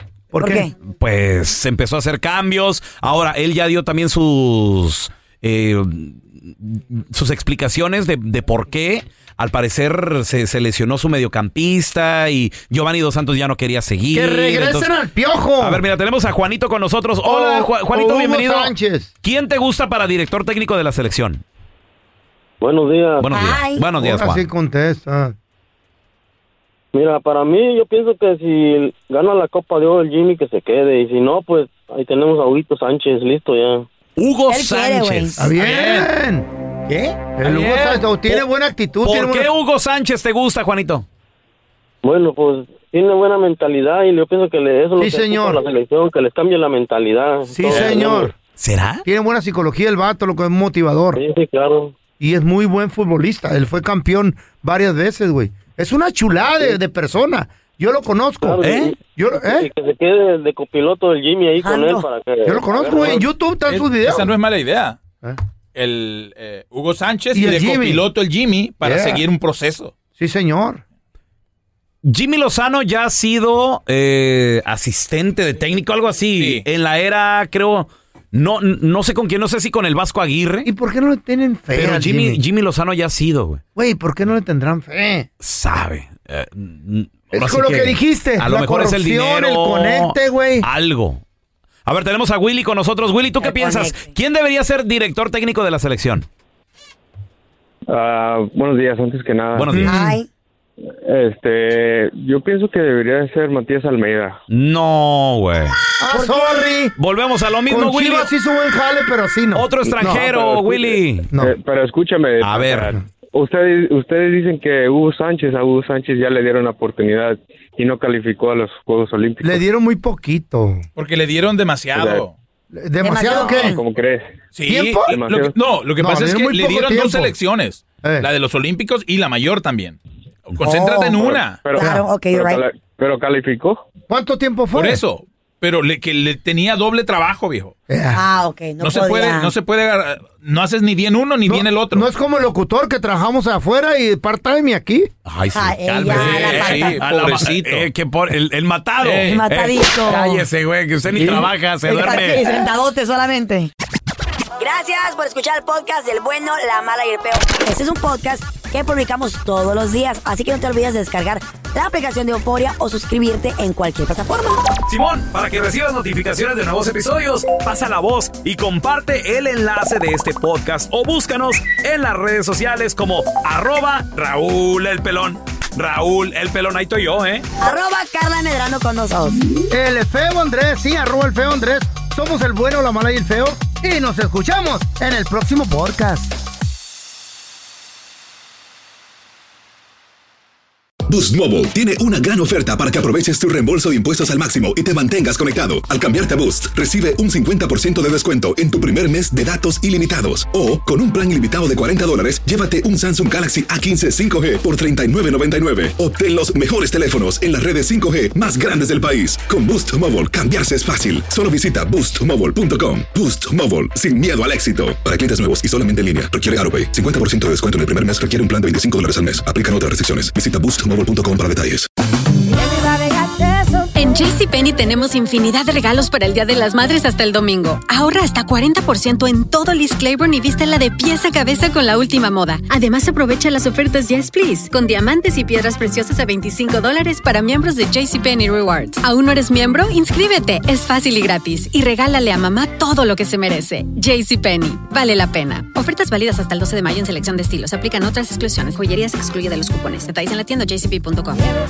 ¿Por qué? Pues se empezó a hacer cambios. Ahora él ya dio también sus. eh, sus explicaciones de, de por qué. Al parecer se, se lesionó su mediocampista y Giovanni Dos Santos ya no quería seguir. Que regresen Entonces- al piojo. A ver, mira, tenemos a Juanito con nosotros. Hola, O- Ju- o Juanito, Hugo bienvenido. Sánchez. ¿Quién te gusta para director técnico de la selección? Buenos días. Buenos días. Buenos días, Ahora Juan. sí contesta. ¿Eh? Mira, para mí yo pienso que si gana la Copa de Oro el Jimmy que se quede y si no, pues ahí tenemos a Huguito Sánchez, listo ya. Hugo Ah, Está Ah, bien. ¿Qué? El Hugo bien. Sánchez tiene buena actitud. ¿Por tiene qué buena- Hugo Sánchez te gusta, Juanito? Bueno, pues tiene buena mentalidad y yo pienso que le, eso es Sí, lo que señor. ocupa la selección, que les cambie la mentalidad. Sí, señor. ¿Será? Tiene buena psicología el vato, lo que es motivador. Sí, claro. Y es muy buen futbolista. Él fue campeón varias veces, güey. Es una chulada de, de persona. Yo lo conozco. ¿Eh? Yo, lo- ¿eh? Y que se quede de copiloto del Jimmy ahí con él para que... Yo lo conozco, güey. En YouTube están Es- sus videos. Eh, Esa no es mala idea. ¿Eh? El eh, Hugo Sánchez Y y, el de Jimmy. copiloto el Jimmy para Yeah. seguir un proceso. Sí, señor. Jimmy Lozano ya ha sido eh, asistente de técnico, algo así, en la era, creo, no, no sé con quién, no sé si con el Vasco Aguirre. ¿Y por qué no le tienen fe Pero al Jimmy, Jimmy? Jimmy Lozano ya ha sido, güey. Güey, ¿por qué no le tendrán fe? Sabe. Eh, n- Es ahora sí con lo que dijiste, A lo la mejor es el corrupción, dinero. el conecte, güey. Algo. A ver, tenemos a Willy con nosotros. Willy, ¿tú qué piensas? ¿Quién debería ser director técnico de la selección? Ah, buenos días, antes que nada. Buenos días. Este, yo pienso que debería ser Matías Almeida. No, güey. Ah, sorry. Volvemos a lo mismo, Con Willy. Chivas hizo buen jale, pero así no. Otro extranjero, No, pero escu- Willy. Eh, pero escúchame. A ver. Ustedes, ustedes dicen que Hugo Sánchez, a Hugo Sánchez ya le dieron la oportunidad y no calificó a los Juegos Olímpicos. Le dieron muy poquito. Porque le dieron demasiado. ¿Demasiado qué? ¿Cómo crees? Sí, ¿Tiempo? lo que- no, lo que No, pasa le es dieron que muy le poco dieron tiempo. Eh. dos selecciones. La de los Olímpicos y la mayor también. Concéntrate en Oh. una. Pero, pero cala- pero calificó. ¿Cuánto tiempo fue? Por eso. Pero le, que le tenía doble trabajo, viejo. Eh. Ah, ok, no, No, se puede, podía. no se puede, agarrar- no haces ni bien uno ni bien el otro. No es como el locutor que trabajamos afuera y part-time y aquí. Ay, sí, Ah, ella, cálmese. la Eh, pata. sí, a la- eh, que por- el, el matado. Eh, El Eh, matadito. cállese, güey, que usted ni Sí. trabaja, se El duerme. tar- Eh. y sentadote solamente. Gracias por escuchar el podcast del bueno, la mala y el peor. Este es un podcast que publicamos todos los días, así que no te olvides de descargar la aplicación de Euforia o suscribirte en cualquier plataforma. Simón, para que recibas notificaciones de nuevos episodios, pasa la voz y comparte el enlace de este podcast o búscanos en las redes sociales como arroba Raúl el Pelón. Raúl el Pelón, ahí estoy yo, ¿eh? Arroba Carla Medrano con nosotros. El feo Andrés, sí, arroba el feo Andrés. Somos el bueno, la mala y el feo. Y nos escuchamos en el próximo podcast. Boost Mobile tiene una gran oferta para que aproveches tu reembolso de impuestos al máximo y te mantengas conectado. Al cambiarte a Boost, recibe un 50% de descuento en tu primer mes de datos ilimitados. O, con un plan ilimitado de 40 dólares, llévate un Samsung Galaxy A15 5G por $39.99. Obtén los mejores teléfonos en las redes 5G más grandes del país. Con Boost Mobile, cambiarse es fácil. Solo visita boostmobile.com. Boost Mobile, sin miedo al éxito. Para clientes nuevos y solamente en línea, requiere AroPay. 50% de descuento en el primer mes requiere un plan de 25 dólares al mes. Aplican otras restricciones. Visita boostmobile.com para detalles. En JCPenney tenemos infinidad de regalos para el Día de las Madres hasta el domingo. Ahorra hasta 40% en todo Liz Claiborne y vístela de pies a cabeza con la última moda. Además, aprovecha las ofertas Yes Please, con diamantes y piedras preciosas a 25 dólares para miembros de JCPenney Rewards. ¿Aún no eres miembro? Inscríbete, es fácil y gratis. Y regálale a mamá todo lo que se merece. JCPenney, vale la pena. Ofertas válidas hasta el 12 de mayo en selección de estilos. Aplican otras exclusiones. Joyerías excluye de los cupones. Detalles en la tienda jcp.com.